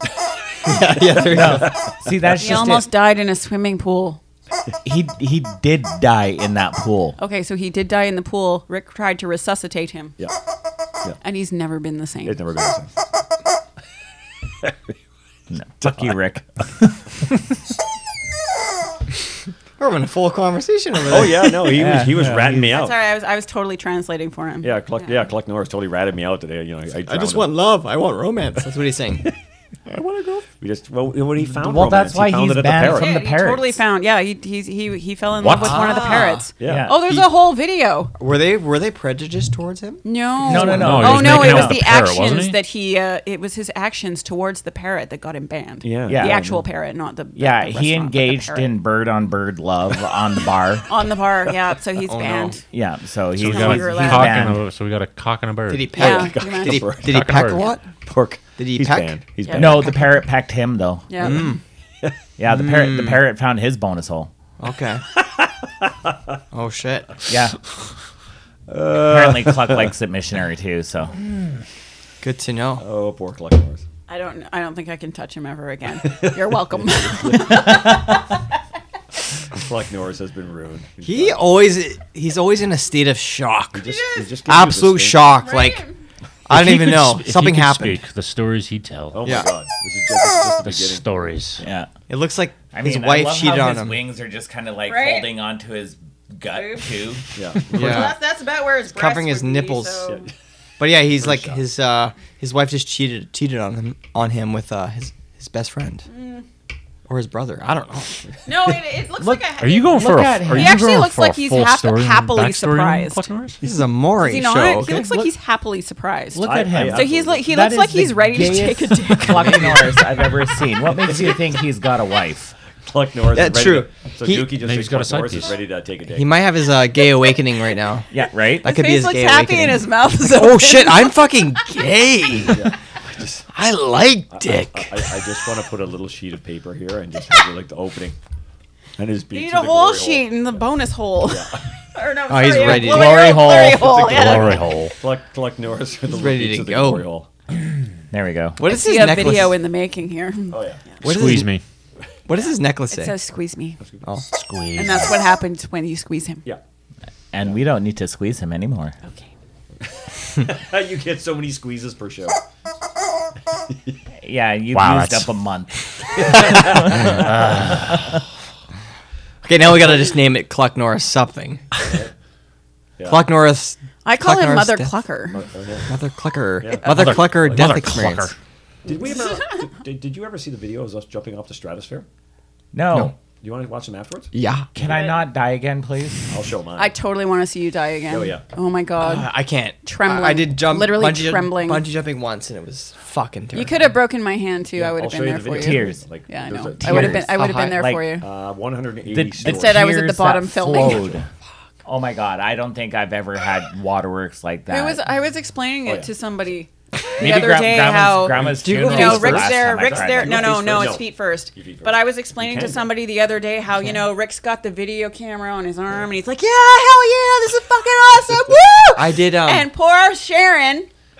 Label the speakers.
Speaker 1: yeah, there you go.
Speaker 2: See, that's
Speaker 3: He
Speaker 2: just
Speaker 3: almost died in a swimming pool.
Speaker 2: it. He he did die in that pool.
Speaker 3: Okay, so he did die in the pool. Rick tried to resuscitate him,
Speaker 4: Yeah,
Speaker 3: and he's never been the same.
Speaker 4: it's never been the same.
Speaker 2: Fuck you, Rick.
Speaker 1: We're having a full conversation over there.
Speaker 4: Oh yeah, no, he was he was ratting me out.
Speaker 3: Sorry, I was I was totally translating for him.
Speaker 4: Yeah, Cluck, yeah, Cluck Norris totally ratted me out today. You know, I,
Speaker 1: I
Speaker 4: drowned
Speaker 1: just
Speaker 4: him.
Speaker 1: want love. I want romance. That's what he's saying.
Speaker 5: I
Speaker 4: want to go? We just well, what he found.
Speaker 2: Well, that's
Speaker 4: romance. He
Speaker 2: why
Speaker 4: found
Speaker 2: he's
Speaker 4: it at the
Speaker 2: banned
Speaker 4: parrot.
Speaker 2: from the
Speaker 3: he totally
Speaker 2: parrots.
Speaker 3: found. Yeah, he he's, he he fell in
Speaker 5: What?
Speaker 3: love with one of the
Speaker 1: Ah.
Speaker 3: parrots.
Speaker 4: Yeah.
Speaker 2: Yeah.
Speaker 3: Oh, there's
Speaker 4: He-
Speaker 3: a whole video.
Speaker 1: Were they were they prejudiced towards him?
Speaker 3: No.
Speaker 2: No, no, no. No, he
Speaker 3: Oh
Speaker 2: was
Speaker 3: no,
Speaker 5: making
Speaker 3: it
Speaker 5: out
Speaker 3: was
Speaker 5: with
Speaker 3: the
Speaker 5: the parrot, wasn't
Speaker 3: actions
Speaker 5: he?
Speaker 3: that he. Uh, it was his actions towards the parrot that got him banned.
Speaker 4: Yeah.
Speaker 2: Yeah.
Speaker 3: The actual parrot, not the. the-
Speaker 2: Yeah,
Speaker 3: the
Speaker 2: he
Speaker 3: restaurant, but the
Speaker 2: engaged
Speaker 3: parrot.
Speaker 2: in bird on bird love on the bar.
Speaker 3: on the bar. Yeah, so he's
Speaker 1: Oh, no.
Speaker 3: banned.
Speaker 2: Yeah, so he's,
Speaker 5: So
Speaker 3: no
Speaker 5: we, got
Speaker 2: he's
Speaker 3: longer
Speaker 5: a
Speaker 3: allowed.
Speaker 5: cock and
Speaker 2: banned.
Speaker 5: a, so we got a cock and a bird.
Speaker 1: Did he
Speaker 3: Yeah,
Speaker 1: peck?
Speaker 3: cock and a
Speaker 1: did, he,
Speaker 4: bird.
Speaker 1: did he
Speaker 5: Cock and a
Speaker 1: peck a
Speaker 5: bird.
Speaker 1: lot?
Speaker 4: Pork.
Speaker 1: Did he
Speaker 4: He's
Speaker 1: peck?
Speaker 4: banned. He's
Speaker 3: Yeah.
Speaker 4: banned.
Speaker 2: No, the parrot pecked him though. Yeah,
Speaker 3: Yeah.
Speaker 1: Mm.
Speaker 2: the parrot the parrot found his bonus hole.
Speaker 1: Okay. oh shit.
Speaker 2: Yeah. Apparently Cluck likes it missionary too, so
Speaker 1: Good to know.
Speaker 4: Oh, pork like ours.
Speaker 3: I don't. I don't think I can touch him ever again. You're welcome.
Speaker 4: Like Norris has been ruined. He's
Speaker 1: He
Speaker 4: done.
Speaker 1: always he's always in a state of shock.
Speaker 4: Just- he just gives you
Speaker 1: Absolute
Speaker 4: this thing.
Speaker 1: shock. Like I don't
Speaker 5: If he
Speaker 1: even
Speaker 5: could
Speaker 1: know.
Speaker 5: sp- if he
Speaker 1: Something
Speaker 5: could
Speaker 1: happened.
Speaker 5: Speak, the stories he tell.
Speaker 4: Oh my
Speaker 1: Yeah.
Speaker 4: god, this is just, this is just the
Speaker 5: the
Speaker 4: beginning.
Speaker 5: stories.
Speaker 2: yeah.
Speaker 1: It looks like
Speaker 2: I
Speaker 1: his
Speaker 2: mean, I
Speaker 1: wife
Speaker 2: love
Speaker 1: cheated
Speaker 2: how
Speaker 1: on
Speaker 2: his
Speaker 1: him.
Speaker 2: wings are just kind of like
Speaker 3: Right?
Speaker 2: holding onto his gut
Speaker 3: Oops.
Speaker 2: too.
Speaker 4: Yeah.
Speaker 1: Yeah.
Speaker 3: that's about where his
Speaker 1: uh, Covering breasts his would be, nipples. so- But yeah, he's like
Speaker 4: shot.
Speaker 1: his uh his wife just cheated cheated on him on him with uh his his best friend. Or his brother. I don't know.
Speaker 3: No, it, it looks
Speaker 2: Look-
Speaker 3: like a.
Speaker 5: Are you going for a?
Speaker 2: at him.
Speaker 5: Are
Speaker 2: He
Speaker 5: you
Speaker 3: actually
Speaker 5: going
Speaker 3: looks
Speaker 5: for a
Speaker 3: like he's
Speaker 5: full
Speaker 3: hap-
Speaker 5: story and
Speaker 3: happily
Speaker 5: backstory on
Speaker 3: surprised.
Speaker 5: Chuck Norris?
Speaker 1: This is a Maury
Speaker 3: Is he
Speaker 1: show.
Speaker 3: not?
Speaker 1: okay?
Speaker 3: He looks like
Speaker 2: Look-
Speaker 3: he's happily surprised.
Speaker 2: Look
Speaker 4: I-
Speaker 2: at him.
Speaker 4: I-
Speaker 3: so he's like he
Speaker 2: That
Speaker 3: looks
Speaker 2: is
Speaker 3: like he's
Speaker 2: the
Speaker 3: ready to
Speaker 2: gayest
Speaker 3: take a dick.
Speaker 2: Cluck Norris I've ever seen. What makes you think he's got a wife?
Speaker 4: Like Norris.
Speaker 1: Yeah,
Speaker 4: is ready
Speaker 1: true.
Speaker 4: to- so Dookie
Speaker 1: He-
Speaker 4: just
Speaker 5: Maybe
Speaker 4: thinks
Speaker 5: he's got a
Speaker 4: Like
Speaker 5: side
Speaker 4: Norris is
Speaker 5: piece.
Speaker 4: ready to take a
Speaker 1: He
Speaker 4: date.
Speaker 1: might have his uh, gay awakening right now.
Speaker 2: Yeah, right?
Speaker 1: That could be
Speaker 3: Face
Speaker 1: his
Speaker 3: looks
Speaker 1: gay
Speaker 3: happy
Speaker 1: awakening.
Speaker 3: and his mouth is
Speaker 1: oh
Speaker 3: open.
Speaker 1: shit, I'm fucking gay. I like dick.
Speaker 4: I, I just want to put a little sheet of paper here and just have like the opening. And his
Speaker 3: You
Speaker 4: beat.
Speaker 3: need a
Speaker 4: to the
Speaker 3: whole
Speaker 4: glory hole.
Speaker 3: sheet in the bonus hole. or no,
Speaker 1: Oh, he's
Speaker 3: sorry, a
Speaker 1: ready.
Speaker 2: Glory hole.
Speaker 3: Glory
Speaker 2: It's a
Speaker 3: hole. yeah.
Speaker 5: Uh, Glory hole.
Speaker 4: Like like Norris with the
Speaker 1: ready
Speaker 4: beat
Speaker 1: to
Speaker 4: the
Speaker 1: go.
Speaker 4: glory hole.
Speaker 2: There we go.
Speaker 1: what
Speaker 3: I
Speaker 1: is his
Speaker 3: see a
Speaker 1: necklace?
Speaker 3: video in the making here.
Speaker 4: Oh yeah.
Speaker 1: what is
Speaker 5: Squeeze
Speaker 1: his,
Speaker 5: me.
Speaker 1: What does his
Speaker 3: It
Speaker 1: necklace say? Oh.
Speaker 3: says squeeze me.
Speaker 5: Squeeze.
Speaker 3: And that's what happens when you squeeze him.
Speaker 4: Yeah.
Speaker 2: And we don't need to squeeze him anymore.
Speaker 3: Okay.
Speaker 4: you get so many squeezes per show.
Speaker 2: Yeah, you've
Speaker 5: Wow,
Speaker 2: used
Speaker 5: that's-
Speaker 2: up a month.
Speaker 1: okay, now we gotta just name it Cluck Norris something.
Speaker 4: Yeah.
Speaker 1: Cluck Norris,
Speaker 3: I call
Speaker 1: Cluck
Speaker 3: him
Speaker 1: Norris
Speaker 3: Mother
Speaker 1: death-
Speaker 3: Clucker.
Speaker 1: Mother Clucker, Mother,
Speaker 5: Mother-
Speaker 1: Clucker,
Speaker 5: Mother
Speaker 1: death experience.
Speaker 5: clucker.
Speaker 4: Did we ever? did, did you ever see the video of us jumping off the stratosphere?
Speaker 2: No.
Speaker 4: Do you want to watch them afterwards?
Speaker 1: Yeah,
Speaker 2: Can I not die again, please?
Speaker 4: I'll show mine.
Speaker 3: I totally want to see you die again.
Speaker 4: Oh, yeah.
Speaker 3: Oh my god.
Speaker 1: Uh, I can't.
Speaker 3: Trembling.
Speaker 1: I, I did jump.
Speaker 3: Literally
Speaker 1: bungee,
Speaker 3: trembling.
Speaker 1: Bungee jumping once, and it was fucking terrible.
Speaker 3: you could have broken my hand too. I would
Speaker 4: I'll
Speaker 3: have
Speaker 4: show
Speaker 3: been
Speaker 4: you
Speaker 3: there
Speaker 4: the
Speaker 3: for you.
Speaker 4: video.
Speaker 2: Tears.
Speaker 4: Like,
Speaker 3: Yeah, I
Speaker 4: there's
Speaker 3: know.
Speaker 4: a-
Speaker 3: I would have been. I
Speaker 1: How
Speaker 3: would have
Speaker 1: high?
Speaker 3: been there
Speaker 2: Like,
Speaker 3: for you.
Speaker 4: Uh, 180
Speaker 2: The, the
Speaker 4: stories.
Speaker 3: Instead, I was at the
Speaker 2: tears
Speaker 3: bottom
Speaker 2: that
Speaker 3: filming.
Speaker 2: flowed. Oh my god, I don't think I've ever had waterworks like
Speaker 1: uh,
Speaker 2: that.
Speaker 3: I was. I was explaining it
Speaker 4: yeah.
Speaker 3: to somebody the
Speaker 2: Maybe
Speaker 3: other
Speaker 2: gra-
Speaker 3: day
Speaker 2: grandma's,
Speaker 3: how
Speaker 2: grandma's
Speaker 1: Do you go
Speaker 2: funeral
Speaker 3: you
Speaker 1: Feet
Speaker 3: know
Speaker 2: was the last
Speaker 3: Rick's
Speaker 1: first?
Speaker 3: there.
Speaker 2: time I
Speaker 3: Rick's
Speaker 2: cried
Speaker 3: there.
Speaker 2: like
Speaker 3: No,
Speaker 2: that.
Speaker 3: no, no. It's
Speaker 4: feet first. No.
Speaker 3: feet first.
Speaker 4: Your feet first.
Speaker 3: But I was explaining
Speaker 4: You
Speaker 3: to
Speaker 4: can.
Speaker 3: somebody the other day how you know Rick's got the video camera on his arm, and he's like, "Yeah, hell yeah, this is fucking awesome, woo!"
Speaker 1: I did. Um,
Speaker 3: and poor Sharon.